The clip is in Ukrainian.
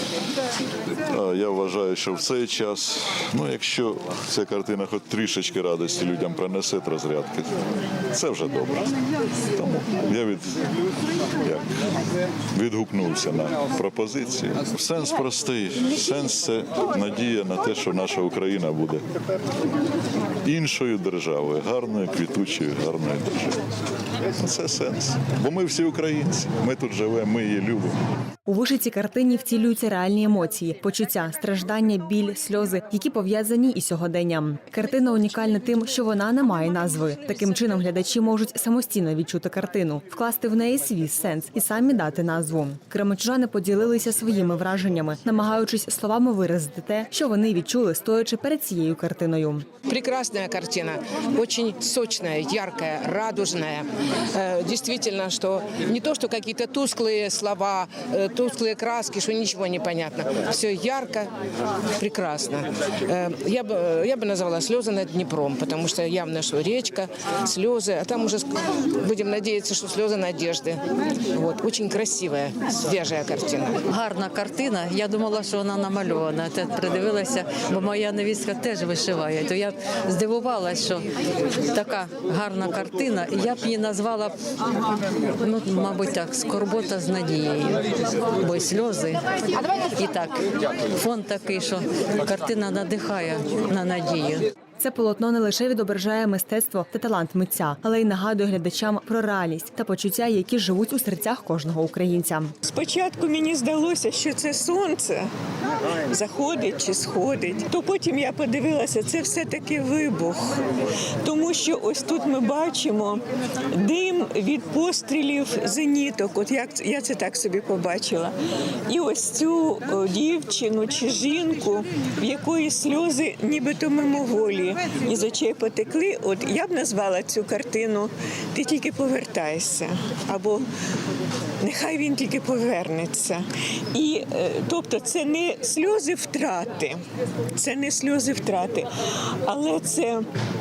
Я вважаю, що в цей час, ну якщо ця картина хоч трішечки радості людям принесе розрядки, це вже добре. Тому я від, як, відгукнувся на пропозицію. Сенс простий. Сенс це надія на те, що наша Україна буде іншою державою, гарною, квітучою, гарною державою. Це сенс. Бо ми всі українці. Ми тут живемо, ми її любимо. У вишитій картині втілюються реальні емоції, почуття, страждання, біль, сльози, які пов'язані із сьогоденням. Картина унікальна тим, що вона не має назви. Таким чином глядачі можуть самостійно відчути картину, вкласти в неї свій сенс і самі дати назву разом. Кременчужани поділилися своїми враженнями, намагаючись словами виразити те, що вони відчули, стоячи перед цією картиною. Прекрасна картина, дуже сочна, ярка, радужна. Э, Дійсно, що не то, що якісь тусклі слова, э, тусклі краски, що нічого не понятно. Все ярко, прекрасно. Э, я б я б назвала сльози над Дніпром, тому що явно, що річка, сльози, а там уже будемо сподіватися, що сльози надіжди. Вот. Очень красиво красивая, свежая картина. Гарна картина. Я думала, що вона намальована. Те придивилася, бо моя невістка теж вишиває. То я здивувалася, що така гарна картина. І я б її назвала, ну, мабуть, так, скорбота з надією. Бо й сльози. І так, фон такий, що картина надихає на надію. Це полотно не лише відображає мистецтво та талант митця, але й нагадує глядачам про реальність та почуття, які живуть у серцях кожного українця. Спочатку мені здалося, що це сонце заходить чи сходить. То потім я подивилася, це все-таки вибух. Тому що ось тут ми бачимо дим від пострілів зеніток. От як я це так собі побачила. І ось цю дівчину чи жінку, в якої сльози нібито мимоволі із очей потекли. От я б назвала цю картину Ти тільки повертайся або Нехай він тільки повернеться. І е, тобто це не сльози втрати, це не сльози втрати, але це